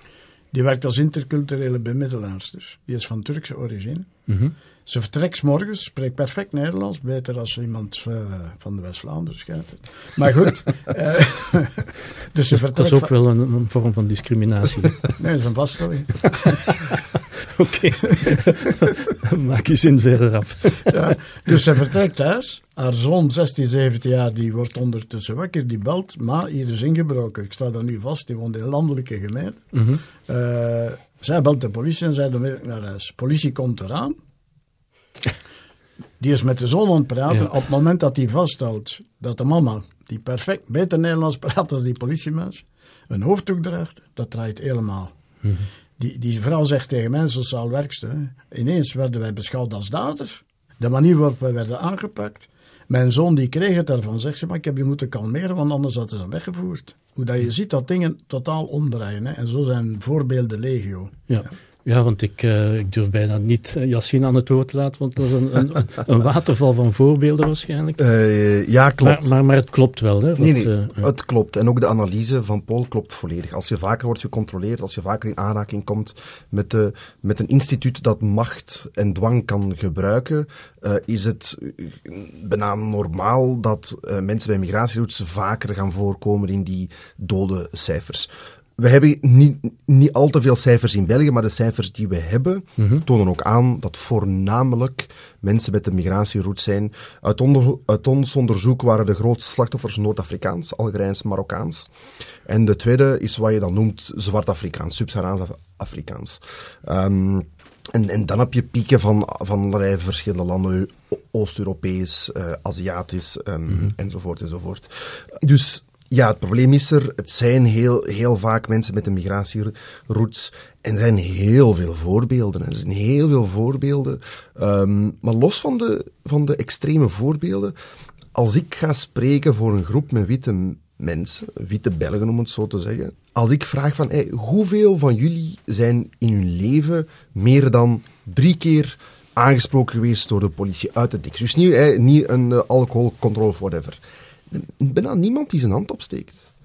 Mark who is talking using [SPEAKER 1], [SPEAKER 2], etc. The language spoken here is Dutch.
[SPEAKER 1] Die werkt als interculturele bemiddelaars dus. Die is van Turkse origine.
[SPEAKER 2] Mhm.
[SPEAKER 1] Ze vertrekt morgens, spreekt perfect Nederlands, beter als iemand eh, van de West-Vlaanderen schijnt het. Maar goed, eh, dus ze vertrekt
[SPEAKER 2] Dat is ook wel een, een vorm van discriminatie.
[SPEAKER 1] Nee, dat is een vaststelling.
[SPEAKER 2] Oké. Maak je zin verder af.
[SPEAKER 1] Ja, dus ze vertrekt thuis. Haar zoon, 16, 17 jaar, die wordt ondertussen wakker. Die belt, ma, hier is ingebroken. Ik sta daar nu vast, die woont in een landelijke gemeente.
[SPEAKER 2] Mhm.
[SPEAKER 1] Eh, zij belt de politie en zij onmiddellijk naar huis. Politie komt eraan. Die is met de zoon aan het praten.
[SPEAKER 2] Ja.
[SPEAKER 1] Op het moment dat hij vasthoudt dat de mama, die perfect beter Nederlands praat als die politiemens, een hoofddoek draagt, dat draait helemaal. Die, die vrouw zegt tegen mij, sociaal werkster, ineens werden wij beschouwd als daders. De manier waarop wij werden aangepakt. Mijn zoon die kreeg het daarvan, zegt ze, maar ik heb je moeten kalmeren, want anders hadden ze hem weggevoerd. Hoe dat je ziet dat dingen totaal omdraaien. Hè? En zo zijn voorbeelden legio.
[SPEAKER 2] Ja. Ja, want ik, eh, ik durf bijna niet uh, Yassine aan het woord te laten, want dat is een, een, een waterval van voorbeelden waarschijnlijk.
[SPEAKER 3] Uh, ja, klopt.
[SPEAKER 2] Maar, maar, maar, het klopt wel, hè?
[SPEAKER 3] nee, nee, uh, het klopt. En ook de analyse van Paul klopt volledig. Als je vaker wordt gecontroleerd, als je vaker in aanraking komt met, de, met een instituut dat macht en dwang kan gebruiken, is het bijna normaal dat mensen bij migratieroutes vaker gaan voorkomen in die dode cijfers. We hebben niet, niet al te veel cijfers in België, maar de cijfers die we hebben mm -hmm. tonen ook aan dat voornamelijk mensen met een migratieroute zijn. Uit, onder, uit, ons onderzoek waren de grootste slachtoffers Noord-Afrikaans, Algerijns, Marokkaans. En de tweede is wat je dan noemt Zwart-Afrikaans, Sub-Saharaans Afrikaans. Um, en, en, dan heb je pieken van, van allerlei verschillende landen, Oost-Europees, uh, Aziatisch um, mm -hmm. enzovoort enzovoort. Dus ja, het probleem is er. Het zijn heel, heel vaak mensen met een migratieroutes. En er zijn heel veel voorbeelden. Er zijn heel veel voorbeelden. Um, maar los van de, van de extreme voorbeelden. Als ik ga spreken voor een groep met witte mensen, witte Belgen om het zo te zeggen. Als ik vraag van, hoeveel van jullie zijn in hun leven meer dan drie keer aangesproken geweest door de politie uit de dik? Dus niet, hey, niet een uh, alcoholcontrole of whatever bijna niemand die zijn hand opsteekt.